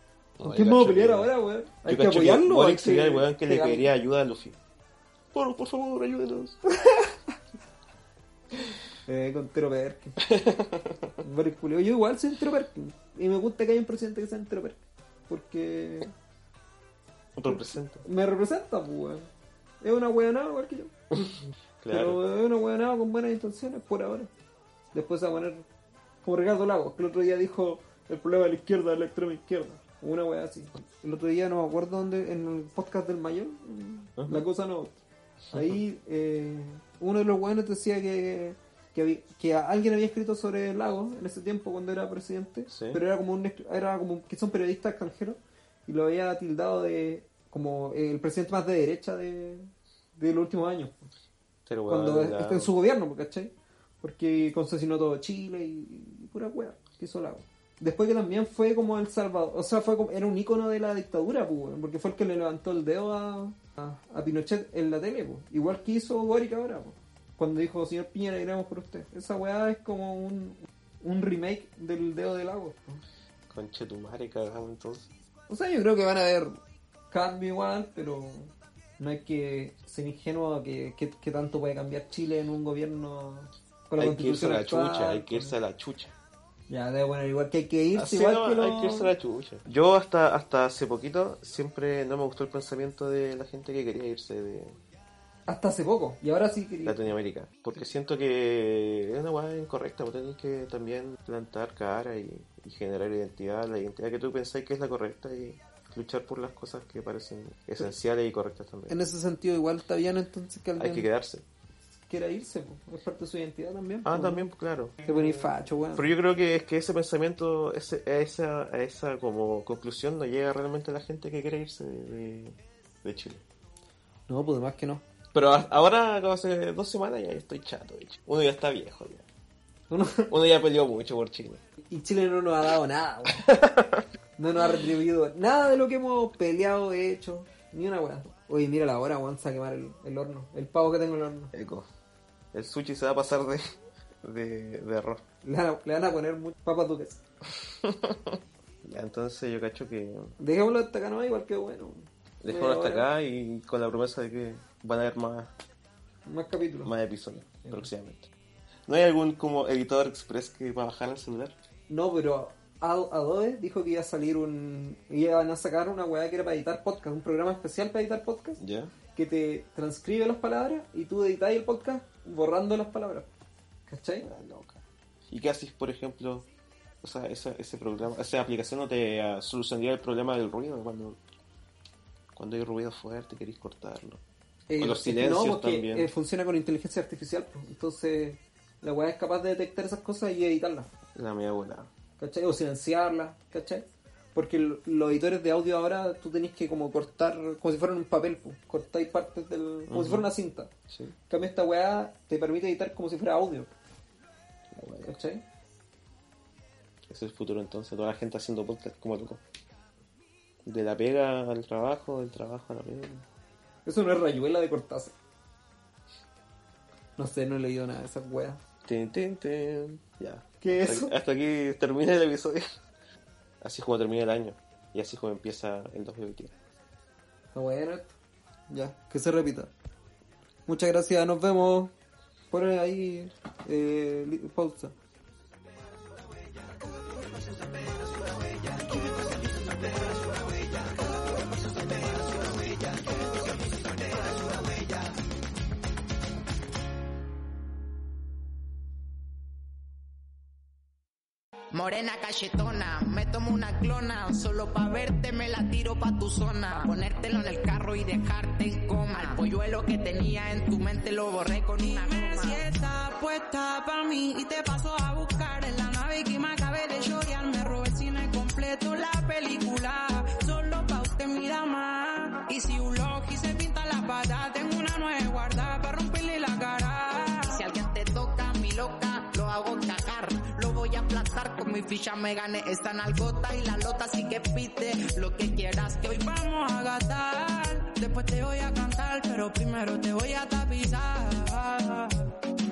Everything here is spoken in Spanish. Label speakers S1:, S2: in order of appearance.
S1: ¿Con
S2: No,
S1: quién
S2: yo
S1: vamos a
S2: cacho
S1: pelear
S2: que-
S1: ahora, weón? Hay
S2: Yo
S1: que
S2: cacho que
S1: apoyarlo.
S2: Boric
S1: hay
S2: sería el weón que le
S1: pegarle.
S2: pediría ayuda a Luffy. Por, por favor, ayúdenos.
S1: Eh, con Tero Perkin. Boric culiao. Yo igual soy entero Perkin. Y me gusta que haya un presidente que sea entero Perkin. Porque
S2: Representa.
S1: me representa, pues, weón. Es una weonada igual que yo.
S2: Claro.
S1: Pero es una weonada con buenas intenciones por ahora. Después se va a poner como Ricardo Lagos, que el otro día dijo el problema de la izquierda es la extrema izquierda. Una wea así. El otro día no me acuerdo dónde, en el podcast del mayor,
S2: Ajá.
S1: la cosa no. Ahí eh, uno de los weones decía que, que, había- que a- alguien había escrito sobre Lagos en ese tiempo cuando era presidente,
S2: Sí.
S1: pero era como un ex- era como un- que son periodistas extranjeros y lo había tildado de como el presidente más de derecha de, de los últimos años.
S2: Pero, este weón,
S1: cuando
S2: ya,
S1: esté en su gobierno, ¿po ¿cachai? Porque concesionó todo Chile y, y pura wea que hizo la wea. Después que también fue como El Salvador, o sea, fue como- era un icono de la dictadura, po, weón, porque fue el que le levantó el dedo a, a- a Pinochet en la tele, po. igual que hizo Boric ahora, po. cuando dijo, señor Piñera, iremos por usted. Esa weá es como un, un remake del dedo del agua. pues. po.
S2: Conche tu madre, cagamos entonces.
S1: O sea, yo creo que van a haber cambio igual, pero no hay que ser ingenuo que, que, que tanto puede cambiar Chile en un gobierno con la
S2: Hay que irse a
S1: constitución
S2: la
S1: actual,
S2: chucha, hay que
S1: con-
S2: irse a la chucha.
S1: Ya, de bueno, igual que hay que irse,
S2: Así
S1: Este igual
S2: no,
S1: que, lo-
S2: hay que irse a la chucha. Yo hasta, hasta hace poquito siempre no me gustó el pensamiento de la gente que quería irse de
S1: Hasta hace poco, y ahora sí quería...
S2: Latinoamérica. Porque siento que es una guada incorrecta, vos tenés que también plantar cara y, y generar identidad, la identidad que tú pensáis que es la correcta y luchar por las cosas que parecen esenciales y correctas
S1: En
S2: también.
S1: ese sentido, igual está bien entonces que alguien
S2: Hay que quedarse.
S1: quiera irse, po. es parte de su identidad también.
S2: Ah,
S1: po.
S2: también, claro.
S1: Te pones facho, weón.
S2: Pero yo creo que es que ese pensamiento, ese, a esa, a esa como conclusión no llega realmente la gente que quiere irse de, de- de Chile.
S1: No, pues más que no.
S2: Pero a- ahora, como hace dos semanas, ya estoy chato, bicho. Uno ya está viejo, ya.
S1: Uno-
S2: Uno ya peleó mucho por Chile.
S1: Y Chile no nos ha dado nada, weón. No nos ha retribuido nada de lo que hemos peleado, hecho. Ni una weá. Oye, mira la hora, weón, se va a quemar el, el horno. El pavo que tengo en el horno.
S2: Eco. El sushi se va a pasar de, de, de arroz.
S1: Le van a, le van a poner muchas papas duques.
S2: Ya, entonces yo cacho que
S1: Dejémoslo hasta acá, no, igual que bueno.
S2: dejó hasta
S1: Ahora,
S2: acá y con la promesa de que van a haber más,
S1: Más capítulos.
S2: más episodios próximamente. ¿No hay algún como editor express que va a bajar al celular?
S1: No, pero Ad- Adobe dijo que iba a salir un. Iban a sacar una weá que era para editar podcast, un programa especial para editar podcast.
S2: ¿Ya?
S1: que te transcribe las palabras y tú editas el podcast borrando las palabras. ¿Cachai?
S2: Ah, loca. ¿Y qué haces, por ejemplo? O sea, esa, ese programa, esa aplicación no te ah, solucionaría el problema del ruido cuando, cuando hay ruido fuerte, queréis cortarlo. Con los
S1: Eh, es-
S2: silencios
S1: no, porque,
S2: también.
S1: eh, funciona con inteligencia artificial, pues. entonces la weá es capaz de detectar esas cosas y editarlas,
S2: La media volada.
S1: ¿cachai? O silenciarlas, ¿cachai? Porque l- los editores de audio ahora tú tenés que como cortar, como si fueran un papel, pues. cortáis partes del. como si fuera una cinta.
S2: Sí.
S1: En cambio, esta weá te permite editar como si fuera audio,
S2: La wea.
S1: ¿cachai?
S2: Ese es el futuro entonces, toda la gente haciendo podcast como loco. De la pega al trabajo, del trabajo a la pega.
S1: Eso no es rayuela de Cortázar. No sé, no he leído nada de esas weas.
S2: Tin, tin, tin. Ya.
S1: ¿Qué es
S2: Hasta,
S1: eso?
S2: hasta aquí termina el episodio. Así es como termina el año. Y así es como empieza el 2021.
S1: Está bueno esto. Ya, que se repita. Muchas gracias, nos vemos. Pon ahí eh, li- pausa.
S3: Morena cachetona, me tomo una clona, solo pa' verte me la tiro pa' tu zona. Pa' ponértelo en el carro y dejarte en coma. El polluelo que tenía en tu mente lo borré con una goma.
S4: Si está puesta para mí y te paso a buscar en la nave que me acabé de llorar. Me robé el cine completo, la película. Solo pa' usted mira más. Y si un y se pinta la patas, tengo una nueva guardada para romperle la cara.
S3: Si alguien te toca, mi loca, lo hago cagar. Lo voy a aplastar con mi ficha, me gané esta nalgota y la lota, así que pite lo que quieras que hoy
S4: Hoy vamos a gastar, después te voy a cantar, pero primero te voy a tapizar.